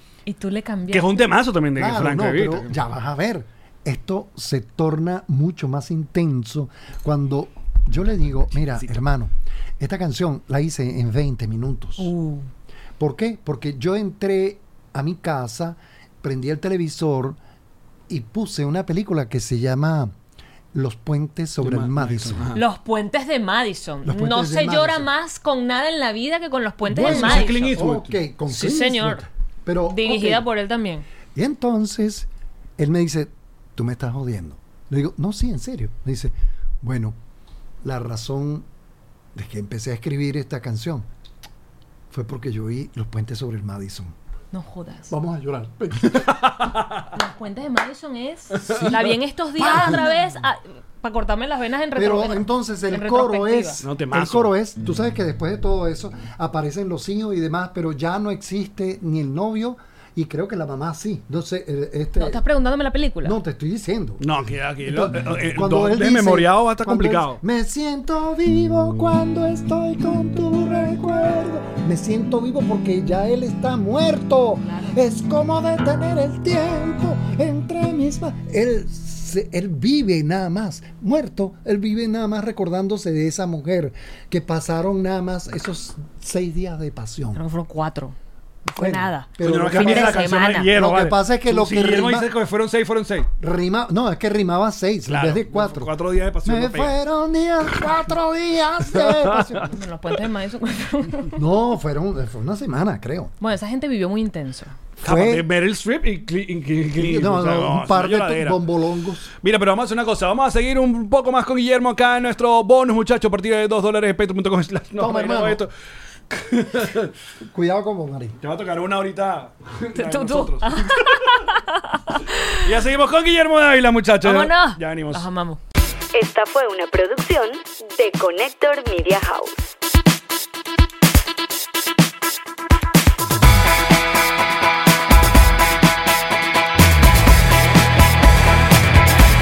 Y tú le cambiaste. Que es un temazo también de Claro, Franco no, de Vita. pero ya vas a ver. Esto se torna mucho más intenso cuando yo le digo, mira, hermano, esta canción la hice en 20 minutos. Uh, ¿Por qué? Porque yo entré a mi casa, prendí el televisor y puse una película que se llama Los puentes sobre Ma- el Madison. Madison, ajá. Los puentes de Madison. Los puentes no de se llora Madison. más con nada en la vida que con los puentes Bueno, de ese es Madison. Clint Eastwood. Ok, con Sí, Clint señor. Eastwood. Pero, Dirigida ok. por él también. Y entonces él me dice, tú me estás jodiendo. Le digo, no, sí, en serio. Me dice, bueno, la razón de que empecé a escribir esta canción fue porque yo vi Los puentes sobre el Madison. No jodas. Vamos a llorar. Los puentes de Madison es. La vi en estos días Pana. otra vez para cortarme las venas en retro- Pero en- entonces en el coro retrospectiva. es. No, temazo. el coro es. Tú sabes que después de todo eso aparecen los hijos y demás, pero ya no existe ni el novio Y creo que la mamá sí. Entonces, eh, este. No, estás preguntándome la película. No, te estoy diciendo. No, aquí, aquí. lo- Entonces, eh, eh, cuando do- él de dice- memoriado va a estar cuando él complicado. dice, me siento vivo cuando estoy con tu recuerdo. Me siento vivo porque ya él está muerto. Es como detener el tiempo entre mis manos. Él, se- él vive nada más. Muerto, él vive nada más recordándose de esa mujer que pasaron nada más esos seis días de pasión. No fueron cuatro. No fue Bueno, nada. pero Coño, lo no que cambies pasa- la canción de semana. Guillermo, Lo que vale. pasa es que lo Si que Guillermo rima- dice que fueron seis, fueron seis. Rima, no, es que rimaba seis Claro, en vez de cuatro. cuatro días de pasión, Me no pega. fueron días, cuatro días de pasión. En los puentes de Madison. No, fueron, fue una semana, creo. bueno, esa gente vivió muy intenso. Capaz de Fue, Meryl Streep y Cli- y Cli- Cli- no, o sea, no, no, un par es una de lloradera. tu- bombolongos. Mira, pero vamos a hacer una cosa. Vamos a seguir un poco más con Guillermo acá en nuestro bonus, muchachos. A partir de 2 dólares, petro.com. No, imagínate Toma, hermano. esto. Cuidado con bombarín. Te va a tocar una ahorita. la de tú. nosotros. y ya seguimos con Guillermo Dávila, muchachos. Ya- ¡Vámonos! Ya venimos. Los amamos. Esta fue una producción de Connector Media House.